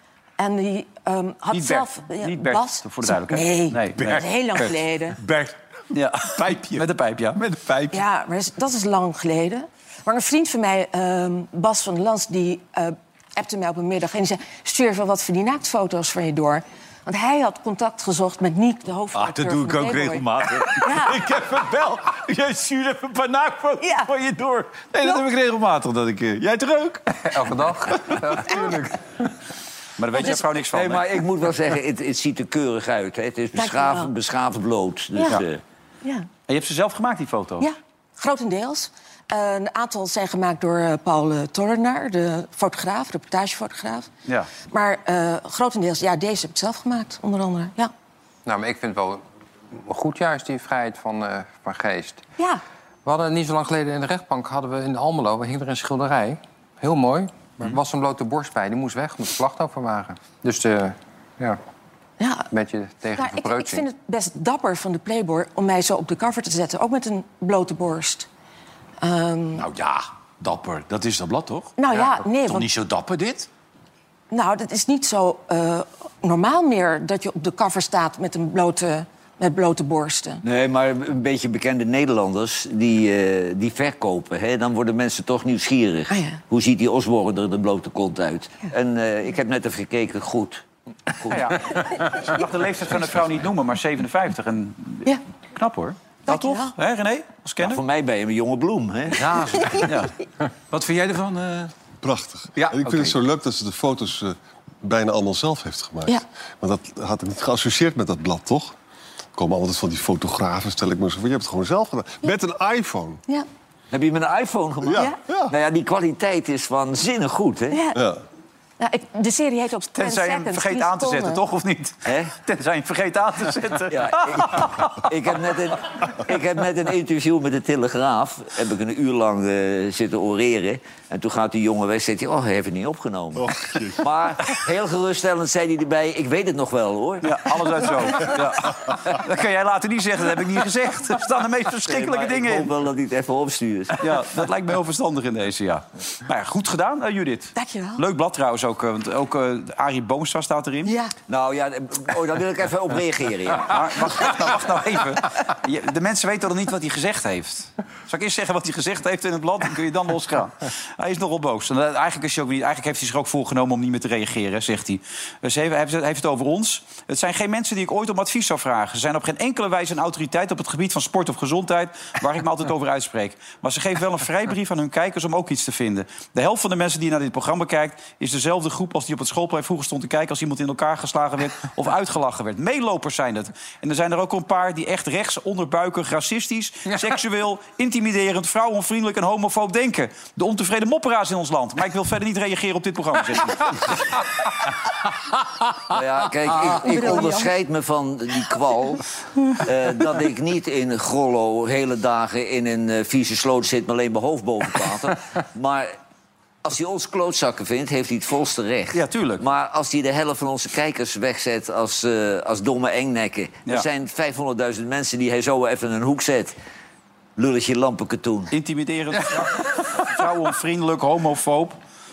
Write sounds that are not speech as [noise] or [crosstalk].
En die ehm, had Niet Bert. zelf... Niet Bert, voor de duidelijkheid. Nee, Nee, dat is Bert. heel lang geleden. Bert, ja. pijpje. Met een pijp, ja. Met een pijpje. Ja, maar dat is- dat is lang geleden. Maar een vriend van mij, ehm, Bas van Lans, die eh appte mij op een middag... en die zei, stuur even wat van die naaktfoto's van je door. Want hij had contact gezocht met Niek, de Ah, hoofdredacteur dat doe van ik ook Playboy. regelmatig. Ja. [laughs] Ik heb een bel. Jij stuurt even een paar naaktfoto's Ja. van je door. Nee, dat Ja. heb ik regelmatig. Dat ik, eh, jij toch ook? Elke dag. [laughs] Maar daar weet je vrouw niks van. Nee, hè? maar ik moet wel zeggen, het, het ziet er keurig uit. Hè. Het is Dank je wel. beschaafd, beschaafd bloot. Dus, Ja. eh, Ja, En je hebt ze zelf gemaakt, die foto's? ja grotendeels. Eh, een aantal zijn gemaakt door eh, Paul eh, Tollenaar, de fotograaf, reportagefotograaf. Ja. Maar eh, grotendeels, ja, deze heb ik zelf gemaakt, onder andere. Ja, nou, maar ik vind het wel goed juist, die vrijheid van, eh, van geest. ja. We hadden niet zo lang geleden in de rechtbank, hadden we in de Almelo, we hing er een schilderij. Heel mooi. Maar er was een blote borst bij, die moest weg omdat de slachtoffer waren. Dus de, ja, een ja. beetje tegen Nou, de ik, ik verpreutsing. vind het best dapper van de Playboy om mij zo op de cover te zetten. Ook met een blote borst. Ehm, Nou ja, dapper. Dat is dat blad, toch? Nou ja, nee, Toch want niet zo dapper, dit? nou, dat is niet zo eh, normaal meer dat je op de cover staat met, een blote, met blote borsten. Nee, maar een beetje bekende Nederlanders die, eh, die verkopen. Hè? Dan worden mensen toch nieuwsgierig. Ah, ja. Hoe ziet die Osborne er de blote kont uit? En eh, ik heb net even gekeken, goed. goed. Ja, [laughs] Ik mag de leeftijd van een vrouw niet noemen, maar 57. En Ja. knap hoor. Dank je toch? Hè, René? Als kenner? Voor mij ben je een jonge bloem. Hè? [laughs] Ja. Wat vind jij ervan? eh? Prachtig. Ja, en ik vind oké. het zo leuk dat ze de foto's eh, bijna allemaal zelf heeft gemaakt. Ja. Want dat had ik niet geassocieerd met dat blad, toch? Er komen altijd van die fotografen, stel ik me zo voor. Je hebt het gewoon zelf gedaan. Met een iPhone. Ja. Heb je met een iPhone gemaakt? Ja, ja. Nou ja, die kwaliteit is waanzinnig goed. Hè? Ja. Ja. Nou, ik- de serie heet ook 10 Tenzij je hem Seconds, vergeet 10 aan te zetten, seconden. toch of niet? Hè? [laughs] Tenzij je hem vergeet aan te zetten. Ja, ik, ik, heb net een, ik heb net een interview met de Telegraaf. Heb ik een uur lang eh, zitten oreren. En toen gaat die jongen weg zegt hij... Oh, hij heeft het niet opgenomen. maar heel geruststellend zei hij erbij... Ik weet het nog wel, hoor. Ja, alles uit zo. [laughs] Ja. Dat kan jij later niet zeggen, dat heb ik niet gezegd. Er staan de meest verschrikkelijke Nee, maar dingen Ik hoop in. wel dat hij het even opstuurt. Ja, dat lijkt me heel verstandig in deze, ja. Maar ja, goed gedaan, eh, Judith. Dankjewel. Leuk blad trouwens ook, eh, want ook eh Arie Boomstra staat erin. Ja, Nou ja, oh, daar wil ik even op reageren. ja. Maar wacht, wacht nou even. Je- De mensen weten nog niet wat hij gezegd heeft. Zal ik eerst zeggen wat hij gezegd heeft in het blad? Dan kun je dan losgaan. Hij is nogal boos. En, eh, Eigenlijk, is hij ook niet, eigenlijk heeft hij zich ook voorgenomen om niet meer te reageren, zegt hij. Eh, Ze heeft, hij heeft het- hij heeft het over ons. Het zijn geen mensen die ik ooit om advies zou vragen. Ze zijn op geen enkele wijze een autoriteit op het gebied van sport of gezondheid... waar ik me altijd over uitspreek. Maar ze geven wel een vrijbrief aan hun kijkers om ook iets te vinden. De helft van de mensen die naar dit programma kijkt... is dezelfde groep als die op het schoolplein vroeger stond te kijken... als iemand in elkaar geslagen werd of uitgelachen werd. Meelopers zijn het. En er zijn er ook een paar die echt rechts, onderbuikig, racistisch... seksueel, intimiderend, vrouwonvriendelijk en homofoob denken. De ontevreden mopperaars in ons land. Maar ik wil verder niet reageren op dit programma. zegt hij. Nou ja, kijk, Ah. ik, ik onderscheid me van die [laughs] kwal. eh, dat ik niet in Grollo hele dagen in een eh, vieze sloot zit... maar alleen mijn hoofd boven [laughs] water. Maar als hij ons klootzakken vindt, heeft hij het volste recht. Ja, tuurlijk. Maar als hij de helft van onze kijkers wegzet als, eh, als domme engnekken... Ja. er zijn 500.000 mensen die hij zo even in een hoek zet. Lulletje lampenkatoen. Intimiderend, vrouwonvriendelijk, homofoob.